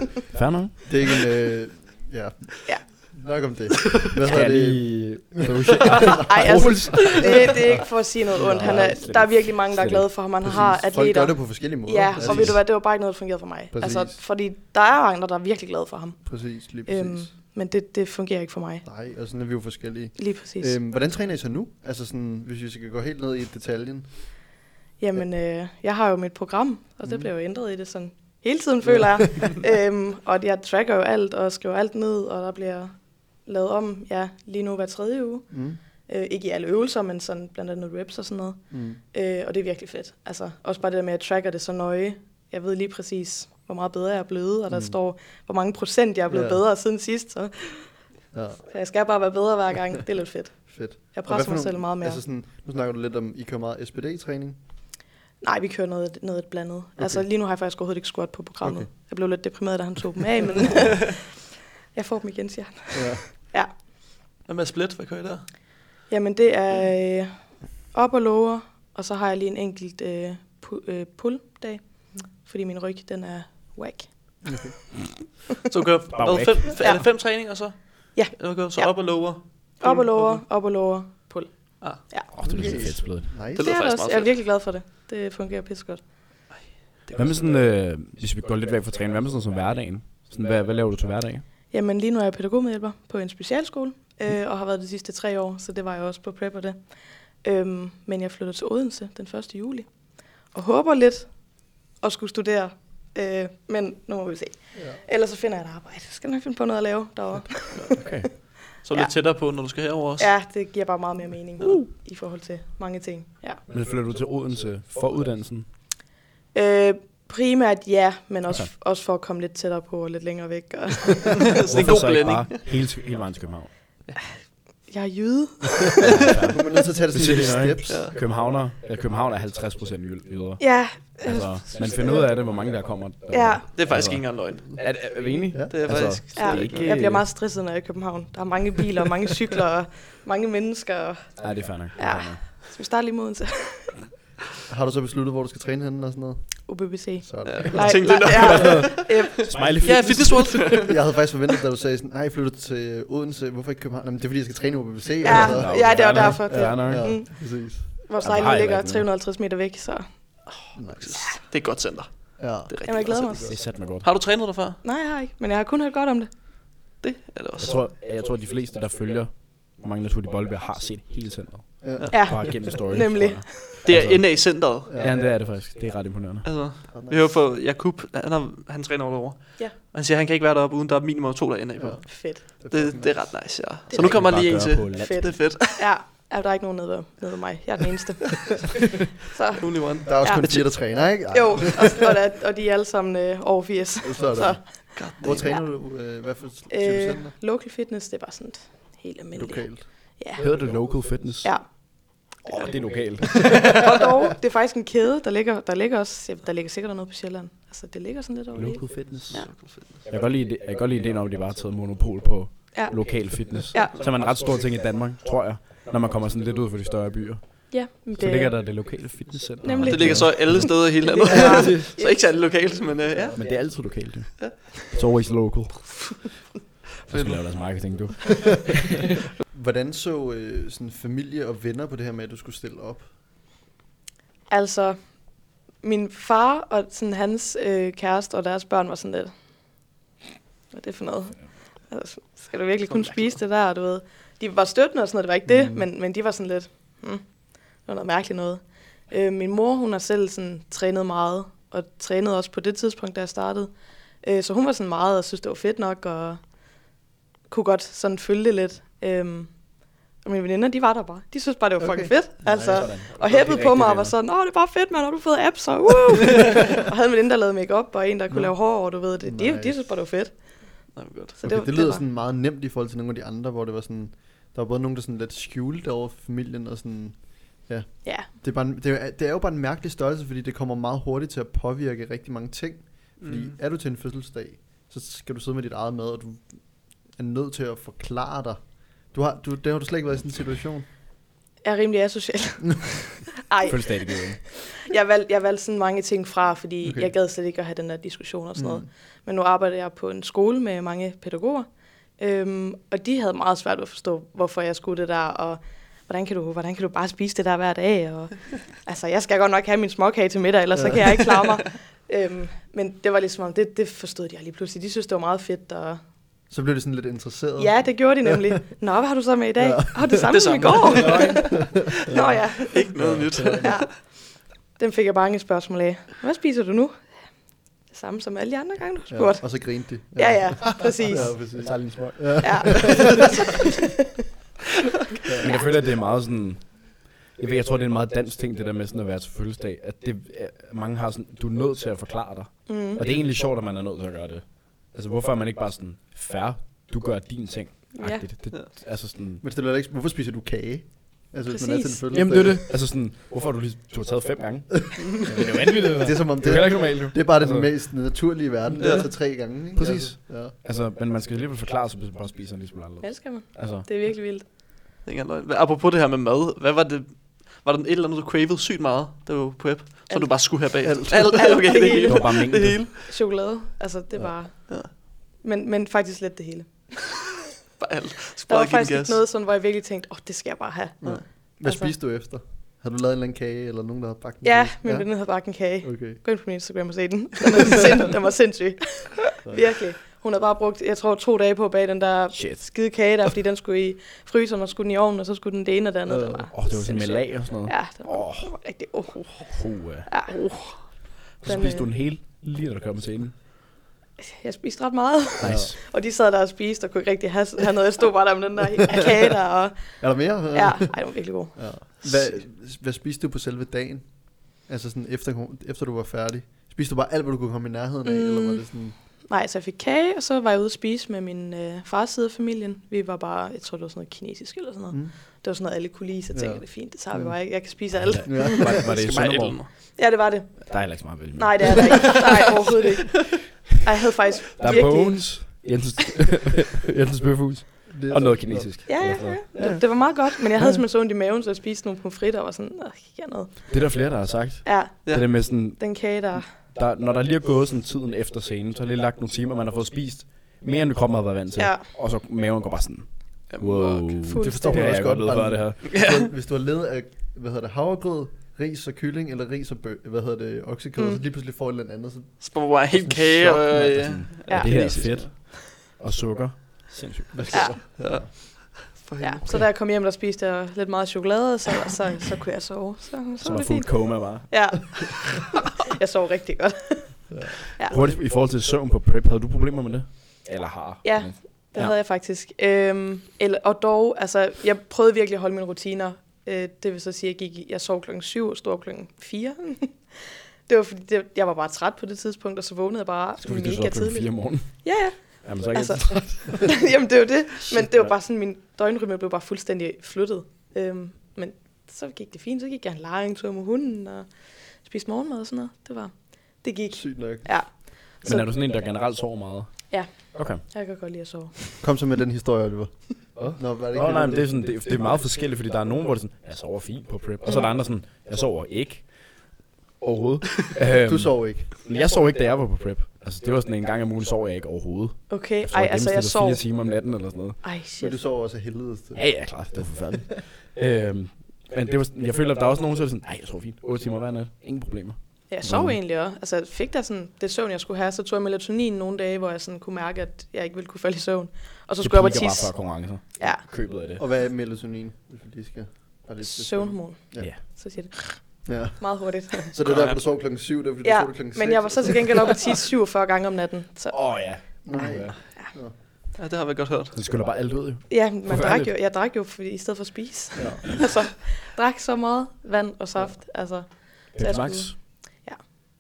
Fair nok. Det er ikke en... Øh, ja. Ja. Nok om det. Skal Hvad hedder jeg det? lige... Ej, altså, det, det er ikke for at sige noget ondt. Han Nej, er, slet der er ikke. virkelig mange, der er Slet glade for ham. Han har Præcis. Folk gør atleter. det på forskellige måder. Ja, Præcis. og ved du hvad, det var bare ikke noget, der fungerede for mig. Præcis. Altså, fordi der er andre, der er virkelig glade for ham. Præcis, lige præcis. Øhm, men det, det fungerer ikke for mig. Nej, og sådan er vi jo forskellige. Lige præcis. Øhm, Øhm, hvordan træner I så nu? Altså sådan, hvis vi skal gå helt ned i detaljen. Jamen, øh, jeg har jo mit program, og det Mm. bliver jo ændret i det sådan hele tiden, føler jeg. øhm, og jeg tracker jo alt og skriver alt ned, og der bliver lavet om, ja, lige nu hver tredje uge. Mm. Øh, ikke i alle øvelser, men sådan blandt andet reps og sådan noget. Mm. Øh, og det er virkelig fedt. Altså, også bare det der med, at jeg tracker det så nøje. Jeg ved lige præcis, hvor meget bedre jeg er blevet, og der Mm. mm. står, hvor mange procent jeg er blevet Ja. yeah. bedre siden sidst. Så, Ja, så jeg skal bare være bedre hver gang. Det er lidt fedt. fedt. Jeg Og hvad presser for mig nogle- selv meget mere. Altså sådan, nu snakker du lidt om, I kører meget SPD-træning. Nej, vi kører noget, noget et blandet. Okay. Altså lige nu har jeg faktisk overhovedet ikke squat på programmet. Okay. Okay. Jeg blev lidt deprimeret, da han tog dem af, men jeg får dem igen, siger han. Ja. Ja. Hvad med split? Hvad kører I der? Jamen det er øh, op og lower, og så har jeg lige en enkelt øh, pu- øh, pull-dag, fordi min ryg, den er whack. Så du kører Bare hvad, væk. fem, f- er Ja. det fem træninger så? Ja. Eller hvad kører du? så Ja. op og lower? Op og Pull, lower, okay. op og lower, pull. Åh, det lyder fedt spillet. Nice. Det Det, det lyder er det faktisk også. meget Jeg er fedt. virkelig glad for det. Det fungerer pissegodt. Hvad med sådan, øh, hvis vi går lidt væk fra træning, hvad med sådan som hverdagen? Sådan, hvad, hvad laver du til hverdag? Jamen lige nu er jeg pædagogmedhjælper på en specialskole, øh, og har været de sidste tre år, så det var jeg også på prep og det. Øhm, men jeg flytter til Odense den 1. juli, og håber lidt at skulle studere, øh, men nu må vi se. Ja. Ja. Ellers så finder jeg et arbejde. Jeg skal nok finde på noget at lave derovre. Okay. Så er du lidt Ja. tættere på, når du skal herover også. Ja, det giver bare meget mere mening uh. i forhold til mange ting. Ja. Men flytter du til Odense for uddannelsen? Øh, primært ja, men også, Okay. okay. også for at komme lidt tættere på og lidt længere væk. Og så det er en Hvorfor god så ikke blanding. bare Hele, til- hele vejen til København. jeg er jyde. Nu er man nødt til at tage det sådan Præcis. lidt i steps. Ja. Københavner, ja, København er 50 procent ydre. Ja, Øh, Altså, man finder ud af det, hvor mange der kommer. Der. Ja. Det er faktisk Altså. ikke engang løgn. Er, er, er vi enige? Ja. Det er Altså, faktisk... det Ja, er ikke- øh, jeg bliver meget stresset, når jeg er i København. Der er mange biler, og mange cykler, og mange mennesker. og- Nej, det er fair nok. Det er Ja. fair nok. Skal vi starte lige moden til Har du så besluttet, hvor du skal træne henne og sådan noget? UBBC? Sådan. Ja, Ja. jeg tænkte lidt ja, ja, Smiley Ja, fitness. fitness world. Jeg havde faktisk forventet, da du sagde sådan, nej, jeg flytter til øh, Odense, hvorfor ikke København? Jamen, det er fordi, jeg skal træne i OBBC. ja, eller hvad? ja, det Fair var nok. derfor. Det. Fair nok. ja, Mm. præcis. Vores Jamen, har lejlighed jeg ligger ikke noget. 350 meter væk, så Nice. Det er et godt center. Ja. Det er rigtig Jamen, jeg glæder godt mig. Det er sat mig godt. center. Har du trænet der før? Nej, jeg har ikke, men jeg har kun hørt godt om det. Det er det også. Jeg tror, jeg tror, de fleste, der følger hvor mange naturlige boldbær, har set hele centret. Ja. Ja, Bare gennem stories. Nemlig. tror jeg. Det er Altså. NA i centeret. Ja, det er det faktisk. Det er ret imponerende. Altså, Ja, nice. vi har fået Jakub, han, har, han træner over. Ja. Og han siger, at han kan ikke være deroppe, uden der er minimum to, der er NA på. Ja. fedt. Det, det er ret nice, ja. Det Så er nu rigtig kommer bare lige en at til. gøre på land. Fedt. Det er fedt. Ja, ja, der er ikke nogen nede ved, nede ved mig. Jeg er den eneste. så Only one. Der er også Ja. kun fire, der træner, ikke? Ej, jo, og, og, der, og de er alle sammen øh, over 80. Så, Sådan. God Hvor damn. træner du? Øh, hvad for type øh, center? local fitness, det er bare sådan et helt almindeligt. Lokalt. Ja. Hedder det local fitness? ja. Åh, oh, det er lokalt. Og dog, det er faktisk en kæde, der ligger, der ligger også, ja, der ligger sikkert noget på Sjælland. Altså, det ligger sådan lidt over det. hele. Local fitness. Ja. Jeg kan godt lide, det- jeg kan godt lide ideen om, at de bare har taget monopol på Ja. lokal fitness. Ja. Så er man en ret stor ting i Danmark, tror jeg, når man kommer sådan lidt ud for de større byer. Ja, men det, Så ligger der det lokale fitnesscenter. Nemlig. Det ligger så alle steder i hele landet. Ja. så ikke særlig lokalt, men øh, ja. Men det er altid lokalt, jo. It's always local. Så skal vi lave deres marketing, du. Hvordan så øh, sådan familie og venner på det her med, at du skulle stille op? Altså, min far og sådan hans øh, kæreste og deres børn var sådan lidt, hvad er det for noget? Altså, skal du virkelig kun spise det der, du ved? De var støttende og sådan noget, det var ikke det, Mm. Mhm. men, men de var sådan lidt, hmm, det var noget mærkeligt noget. Øh, min mor, hun har selv sådan trænet meget, og trænede også på det tidspunkt, da jeg startede. Øh, så hun var sådan meget og synes, det var fedt nok, og kunne godt sådan følge det lidt. Øh, og mine veninder, de var der bare. De synes bare, det var fucking Okay. fedt. Altså, sådan. og hæppede på rigtig mig og venner. var sådan, åh, det er bare fedt, mand, har du fået apps, og uh! Og havde en veninde, der lavede makeup og en, der kunne lave hår, og du ved det. De, de Nice. synes bare, det var fedt. Nej, men godt. Så okay, det, det lyder var- sådan meget nemt i forhold til nogle af de andre, hvor det var sådan, der var både nogen, der sådan lidt skjulte over for familien, og sådan, Ja, det er, bare en, det, er, det er jo bare en mærkelig størrelse, fordi det kommer meget hurtigt til at påvirke rigtig mange ting. Fordi mm. Mm. er du til en fødselsdag, så skal du sidde med dit eget mad, og du er nødt til at forklare dig. Du har, du, det har du slet ikke været i sådan en situation. jeg er rimelig asocial. Ej, Fødselsdag, det giver ikke. jeg valgte, jeg valgte sådan mange ting fra, fordi Okay. okay. jeg gad slet ikke at have den der diskussion og sådan mm. noget. Men nu arbejder jeg på en skole med mange pædagoger, øhm, og de havde meget svært ved at forstå, hvorfor jeg skulle det der, og hvordan kan du, hvordan kan du bare spise det der hver dag? Og, altså, jeg skal godt nok have min småkage til middag, ellers så kan jeg ikke klare mig. øhm, men det var ligesom, om det, det forstod de lige pludselig. De synes, det var meget fedt, og Så blev det sådan lidt interesseret. ja, det gjorde de nemlig. Nå, hvad har du så med i dag? Ja. Ja. Oh, det samme Det det som samme. i går. Nå ja. Ikke noget nyt. ja. Den fik jeg bare en spørgsmål af. Hvad spiser du nu? Det samme som alle de andre gange, du har spurgt. Ja, og så grinte de. Ja, ja, præcis. ja præcis. lige en smøg. Ja. Men jeg føler, at det er meget sådan... Jeg, ved, jeg tror, det er en meget dansk ting, det der med sådan at være til fødselsdag. At det, er- mange har sådan, du er nødt til at forklare dig. Mm. Og det er egentlig sjovt, at man er nødt til at gøre det. Altså, hvorfor er man ikke bare sådan, fair, du gør din ting? Ja. Ja. Det, altså sådan, Men det bliver ikke, hvorfor spiser du kage? Altså, hvis man er til en Præcis. fødselsdag. Jamen det er det. Altså sådan, hvorfor har du lige, du har taget fem gange? det er jo vanvittigt. Altså, Det er som om, det er det, heller ikke normalt jo. det er bare den Altså- mest naturlige verden. Det er altså tre gange, ikke? Præcis. Altså, ja. Altså, men man skal alligevel forklare sig, hvis man bare spiser en lille smule Ja, anderledes. det skal man. Altså, Det er virkelig vildt. Det er ikke engang løgn. Hvad- Apropos det her med mad, hvad var det, var der et eller andet, du cravede sygt meget, da du var på app, som Alt. du bare skulle have bag? Alt. alt, alt okay, det Det det hele. var bare mængde. Det hele. Chokolade, altså det er bare... Ja. Men, men faktisk lidt det hele. Bare alt. Skal Der bare var give den faktisk gas. ikke noget, sådan, hvor jeg virkelig tænkte, åh, oh, det skal jeg bare have. Nej. Hvad Altså- spiste du efter? Har du lavet en eller anden kage, eller nogen, der har bagt en Ja, kage? min ja. veninde havde bagt en kage. Okay. Gå ind på min Instagram og se den. Den var, sind, den var sindssyg. virkelig. Hun havde bare brugt, jeg tror, to dage på at bage den der Shit. skide kage der, fordi den skulle i fryseren, og skulle den i ovnen, og så skulle den det ene og det andet. Den var Åh, oh, det var sådan med sindssyg. lag og sådan noget. Ja, den var, Åh. den var rigtig... Oh, oh, Puh, uh. ja. Så Den, spiste du øh, en hel, lige da du kom til scenen. Jeg spiste ret meget, Nice. og de sad der og spiste, og kunne ikke rigtig have, have noget. Jeg stod bare der med den der kage der, og Er der mere? ja, ej, den var virkelig god. ja. Hvad, hvad spiste du på selve dagen? Altså sådan efter, efter du var færdig? Spiste du bare alt, hvad du kunne komme i nærheden af? Mm. Eller var Mm. det sådan... Nej, så jeg fik kage, og så var jeg ude at spise med min øh, fars side af familien. Vi var bare, jeg tror det var sådan noget kinesisk eller sådan noget. Mm. Det var sådan noget, alle kunne lide, så jeg Ja. tænkte, det er fint, det tager vi Mm. bare ikke. Jeg kan spise alt. Ja. Ja. Var, var det i Skal bare et Sønderborg? eller andet. Ja, det var det. Der er heller ikke så meget vælge. Nej, det er det ikke. Nej, overhovedet ikke. Ej, jeg havde faktisk Der er virkelig... Bones, Jensens, Jensens Bøfhus, Det er og noget sådan- kinesisk. Ja, ja, Eller sådan ja. noget. Ja. Det, det, var meget godt, men jeg havde Mm. simpelthen så ondt i maven, så jeg spiste nogle pomfritter og var sådan, åh, ja, noget. Det er der flere, der har sagt. Ja, Ja. Det der med sådan, den kage der. der, når der lige er gået sådan tiden efter scenen, så har lige lagt nogle timer, man har fået spist mere, end kroppen har været vant til. Ja. Og så maven går bare sådan, Jamen, wow. fuck. Det forstår man det er også jeg godt. blevet før, bare- det her. Hvis du- Hvis du har levet af, hvad hedder det, havregrød, ris og kylling, eller ris og bø, hvad hedder det, oksekød, mm. Mm. så lige pludselig får et eller andet, så Så bare bare helt Sådan kage chok, og... mand, øh, og sådan, ja, ja, det her er kinesisk. fedt. Og sukker. Sindssygt. hvad sker Ja. der? Ja. For Ja, helvede. så da jeg kom hjem, der spiste jeg lidt meget chokolade, og så, så, så kunne jeg sove. Så, så, Så var var det fuld fint. coma bare. Ja. jeg sov rigtig godt. Hurtigt i forhold til søvn på prep, havde du problemer med det? Eller har? Ja. Men- Ja. Det ja. havde jeg faktisk. Øhm, eller, og dog, altså, jeg prøvede virkelig at holde mine rutiner. Øh, det vil så sige, at jeg, gik, i- jeg sov klokken 7 og stod op klokken 4. det var fordi, det, jeg var bare træt på det tidspunkt, og så vågnede jeg bare Skal vi lige så mega klokken fire tidligt. om morgenen? Ja, ja. Jamen, så ikke Altså, altså, Jamen, det er jo det. Men Shit, det var mand. bare sådan, min døgnrytme blev bare fuldstændig flyttet. Øhm, men så gik det fint. Så gik jeg en lang tur med hunden og spiste morgenmad og sådan noget. Det var... Det gik. Sygt nok. Ja. Men er du sådan en, der generelt sover meget? Ja. Okay. Jeg kan godt lide at sove. Kom så med den historie, Oliver. Nå, var det Åh, oh, nej, men det er, det? sådan, det, det er meget forskelligt, fordi der er nogen, hvor det er sådan, jeg sover fint på prep, og så er der andre sådan, jeg sover ikke overhovedet. Øhm, Du sov ikke. Men jeg sov ikke, da jeg var på prep. Altså, det var sådan en gang om ugen, sov jeg ikke overhovedet. Okay, Jeg tror, ej, altså jeg sov... fire timer om natten eller sådan noget. Ej, Men du shit. sov også af helvede. til. Ja, ja, klart. Det var forfærdeligt. øhm, men det var, sådan- jeg føler, at der er også nogen, der er sådan, nej, jeg sov fint. 8 timer hver nat. Ingen problemer. Jeg sov Mhm. egentlig også. Altså jeg fik der sådan det søvn, jeg skulle have. Så tog jeg melatonin nogle dage, hvor jeg sådan kunne mærke, at jeg ikke ville kunne falde i søvn. Og så skulle jeg op og Det piker bare tisse. for konkurrencer. Ja, Købet af det. Og hvad er melatonin, hvis vi lige skal... Bare lidt søvnhormon. Ja. Ja. Så siger det Ja. meget hurtigt. Så det er derfor, du sov klokken 7, det er fordi, du Ja, sov klokken 6. men jeg var så til gengæld op og tisse 47 gange om natten. Så Åh oh, ja. Nej. Ja. Ja, det har vi godt hørt. Så skyller bare alt ud, jo. Ja, man drak Forfærdeligt. jo, jeg drak jo fordi, i stedet for at spise. Ja. altså, drak så meget vand og saft. Altså, Pepsi jeg Max. skulle- Ja.